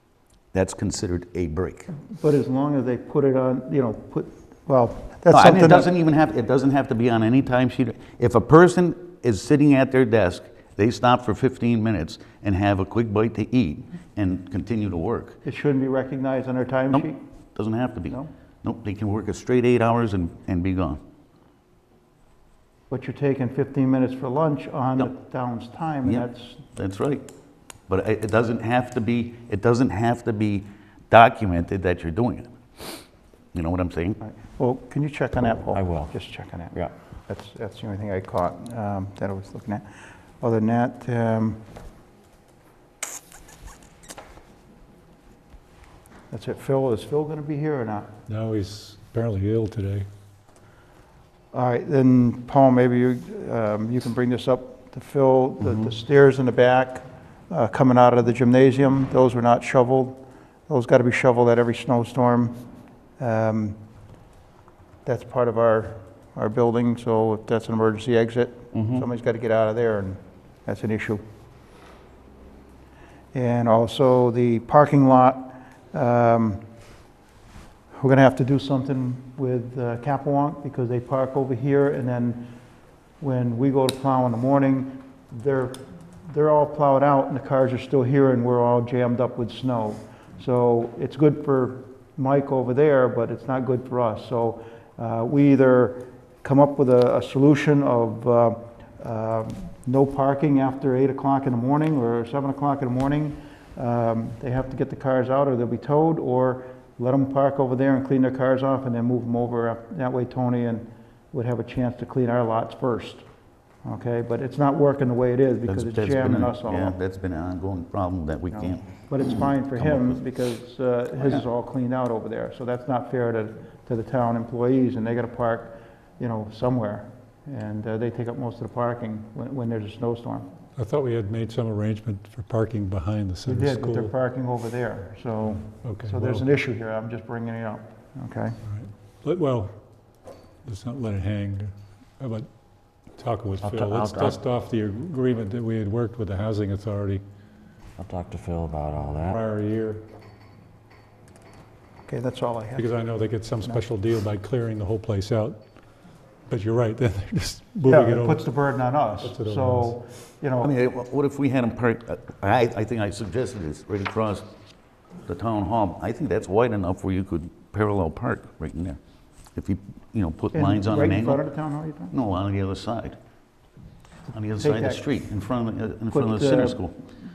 That's considered a break. But as long as they put it on, you know, put, well, No, that's I mean, something it that, doesn't even have, it doesn't have to be on any timesheet. If a person is sitting at their desk, they stop for 15 minutes and have a quick bite to eat and continue to work. it shouldn't be recognized on our Nope, timesheet? doesn't have to be. No? Nope, they can work a straight eight hours and, and be gone. But you're taking 15 minutes for lunch on the town's time, and Yeah. that's, That's right. But it, it doesn't have to be, it doesn't have to be documented that you're doing it. You know what I'm saying? all right. well, can you check on that, Paul? I will. Just check on that. Yeah. That's, that's the only thing I caught um, that I was looking at. Other than that, um, that's it. Phil, is Phil going to be here or not? Now he's apparently ill today. All right, then Paul, maybe you, um, you can bring this up to Phil, the the stairs in the back uh, coming out of the gymnasium, those were not shoveled. Those got to be shoveled at every snowstorm. Um, That's part of our, our building, so if that's an emergency exit, Mm-hmm. somebody's got to get out of there and that's an issue. And also the parking lot, um, we're gonna have to do something with uh, Capewalk because they park over here and then when we go to plow in the morning, they're, they're all plowed out and the cars are still here and we're all jammed up with snow. So it's good for Mike over there, but it's not good for us. So uh, we either come up with a, a solution of uh, um, no parking after eight o'clock in the morning or seven o'clock in the morning. Um, They have to get the cars out or they'll be towed, or let them park over there and clean their cars off and then move them over. Up- That way Tony and would have a chance to clean our lots first, okay? But it's not working the way it is because That's- it's that's been jamming a- us all Yeah, up. that's been an ongoing problem that we No. can't. But it's fine for Come up him with- because uh, his is all cleaned out over there, so that's not fair to, to the town employees, and they gotta park, you know, somewhere. And uh, they take up most of the parking when, when there's a snowstorm. I thought we had made some arrangement for parking behind the We center did, but they're school. parking over there, so, Okay, so there's an well- issue here, I'm just bringing it up, okay? Let- Well, let's not let it hang. How about talking with I'll Phil? ta- Let's I'll- I'll- dust off the agreement that we had worked with the housing authority I'll talk to Phil about all that. prior year, Okay, that's all I have. because I know they get some special deal by clearing the whole place out. But you're right, then they're just Yeah, moving it it puts over. the burden on us, Puts it on so, you I know, mean, wha- what if we had them park, uh, I, I think I suggested this, right across the town hall. I think that's wide enough where you could parallel park right in there. If you, you know, put and lines on an right in front angle. of the town hall, you think? No, on the other side. On the other Take side of the that- street, in front of, the- in front of Put, the center uh, school.